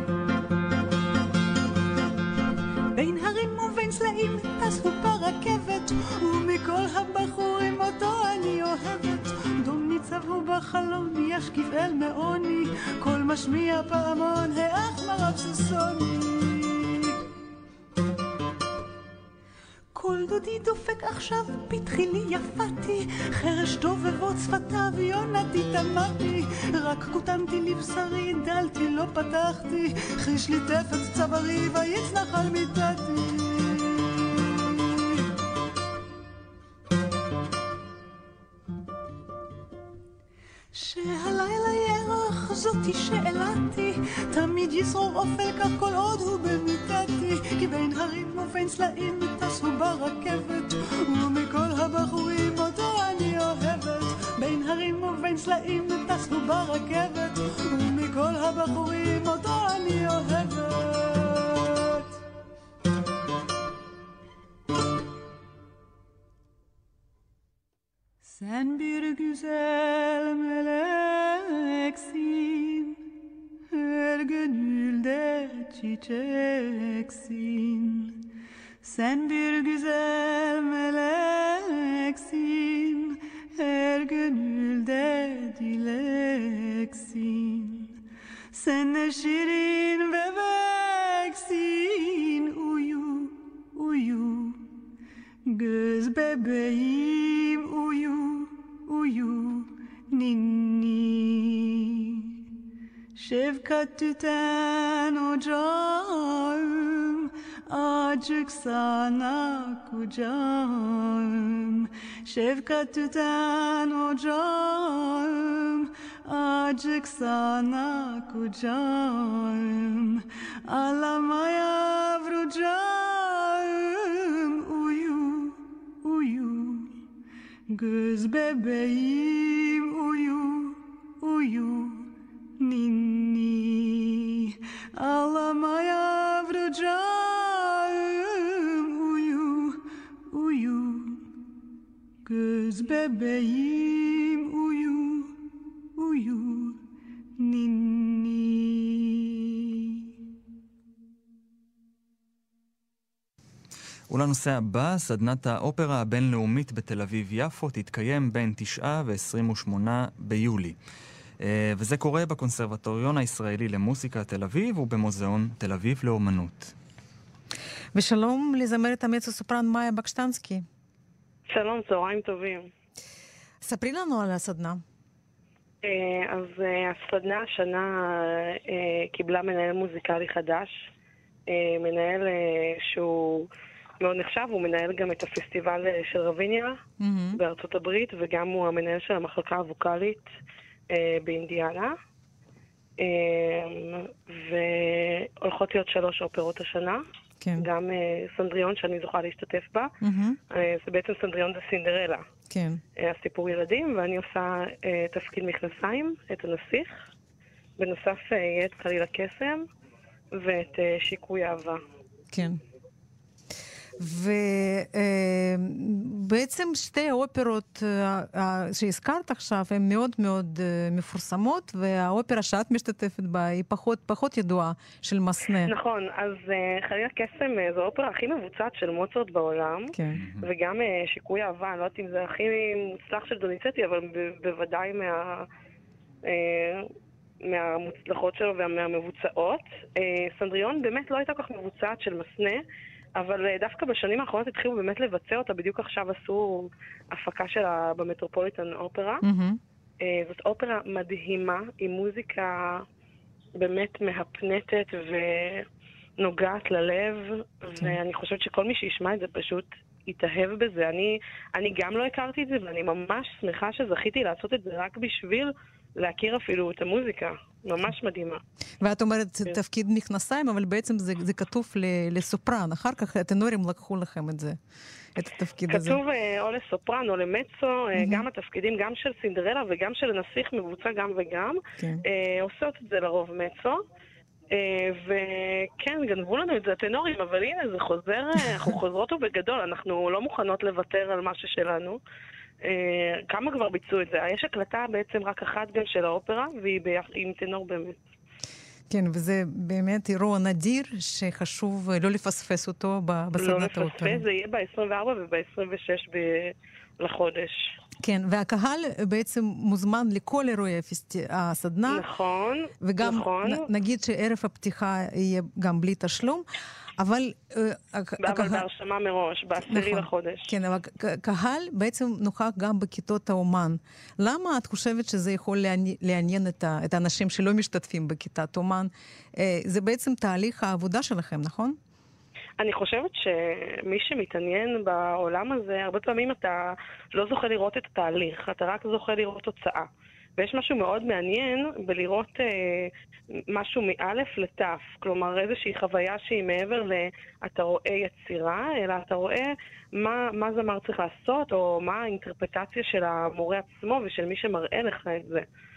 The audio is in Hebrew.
בין הרים ובין סלעים טסו ברכבת, ומכל הבחורים אותו אני אוהבת. הוא בחלום, ישקיף אל מעוני, קול משמיע פעמון, האח מרב ששוני. קול דודי דופק עכשיו, פתחי לי יפתי, חרש דובבות שפתיו, יונתי תמתי, רק כותמתי לבשרי, דלתי לא פתחתי, חיש לי טפת צווארי, ויצנח על מיטתי. שהלילה ירח זאתי שאלתי, תמיד ישרור אופל כך כל עוד הוא במיטתי, כי בין הרים ובין סלעים טסו ברכבת, ומכל הבחורים אותו אני אוהבת. בין הרים ובין סלעים טסו ברכבת, ומכל הבחורים אותו אני אוהבת. Sen bir güzel meleksin Her gönülde çiçeksin. Sen bir güzel meleksin Her gönülde dileksin. Sen ne şirin bebeksin Uyu, uyu. Göz bebeğim uyu, uyu ninni. Şefkat tüten ocağım Acık sana kucağım. Şefkat tüten ocağım Acık sana kucağım. Ağlama yavrucağım Göz bebeğim uyu, uyu Ninni. Ağlama yavrucağım Uyu, uyu. Göz bebeğim uyu, uyu Ninni ולנושא הבא, סדנת האופרה הבינלאומית בתל אביב-יפו תתקיים בין 9 ו-28 ביולי. אה, וזה קורה בקונסרבטוריון הישראלי למוסיקה תל אביב ובמוזיאון תל אביב לאומנות. ושלום לזמרת המצו סופרן מאיה בקשטנסקי. שלום, צהריים טובים. ספרי לנו על הסדנה. אה, אז אה, הסדנה השנה קיבלה מנהל מוזיקלי חדש, מנהל שהוא מאוד נחשב, הוא מנהל גם את הפסטיבל של רביניה mm-hmm. בארצות הברית, וגם הוא המנהל של המחלקה הווקאלית אה, באינדיאנה. אה, והולכות להיות שלוש אופרות השנה. כן. גם uh, סנדריון שאני זוכה להשתתף בה. Mm-hmm. Uh, זה בעצם סנדריון זה סינדרלה. כן. Uh, הסיפור ילדים, ואני עושה uh, תפקיד מכנסיים, את הנסיך. בנוסף uh, יהיה את חליל הקסם ואת uh, שיקוי אהבה. כן. ובעצם שתי האופרות אה, אה, שהזכרת עכשיו הן מאוד מאוד אה, מפורסמות, והאופרה שאת משתתפת בה היא פחות, פחות ידועה, של מסנה. נכון, אז חליל הקסם זו האופרה הכי מבוצעת של מוצרט בעולם, כן. וגם שיקוי אהבה, אני לא יודעת אם זה הכי מוצלח של דוניצטי, אבל בוודאי מה... מהמוצלחות שלו ומהמבוצעות. סנדריון באמת לא הייתה כל כך מבוצעת של מסנה. אבל אה, דווקא בשנים האחרונות התחילו באמת לבצע אותה, בדיוק עכשיו עשו הפקה שלה במטרופוליטן אופרה. Mm-hmm. זאת אופרה מדהימה, עם מוזיקה באמת מהפנטת ונוגעת ללב, mm-hmm. ואני חושבת שכל מי שישמע את זה פשוט יתאהב בזה. אני, אני גם לא הכרתי את זה, ואני ממש שמחה שזכיתי לעשות את זה רק בשביל להכיר אפילו את המוזיקה. ממש מדהימה. ואת אומרת כן. תפקיד מכנסיים, אבל בעצם זה, זה כתוב לסופרן. אחר כך הטנורים לקחו לכם את זה, את התפקיד כתוב הזה. כתוב אה, או לסופרן או למצו, mm-hmm. גם התפקידים, גם של סינדרלה וגם של הנסיך מבוצע גם וגם. כן. אה, עושות את זה לרוב מצו. וכן, גנבו לנו את זה הטנורים, אבל הנה, זה חוזר, אנחנו חוזרות ובגדול, אנחנו לא מוכנות לוותר על מה ששלנו. אה, כמה כבר ביצעו את זה? יש הקלטה בעצם רק אחת גם של האופרה, והיא עם טנור באמת. כן, וזה באמת אירוע נדיר שחשוב לא לפספס אותו בסדנת האופרה. לא לפספס, זה יהיה ב-24 וב-26 לחודש. כן, והקהל בעצם מוזמן לכל אירועי הסדנה. נכון, וגם נכון. נגיד שערב הפתיחה יהיה גם בלי תשלום. אבל... אה, אבל בהרשמה מראש, בעשירי נכון, לחודש. כן, אבל קהל בעצם נוכח גם בכיתות האומן. למה את חושבת שזה יכול לעניין את האנשים שלא משתתפים בכיתת אומן? אה, זה בעצם תהליך העבודה שלכם, נכון? אני חושבת שמי שמתעניין בעולם הזה, הרבה פעמים אתה לא זוכה לראות את התהליך, אתה רק זוכה לראות תוצאה. ויש משהו מאוד מעניין בלראות אה, משהו מאלף לתף, כלומר איזושהי חוויה שהיא מעבר ל... אתה רואה יצירה, אלא אתה רואה מה, מה זמר צריך לעשות, או מה האינטרפטציה של המורה עצמו ושל מי שמראה לך את זה.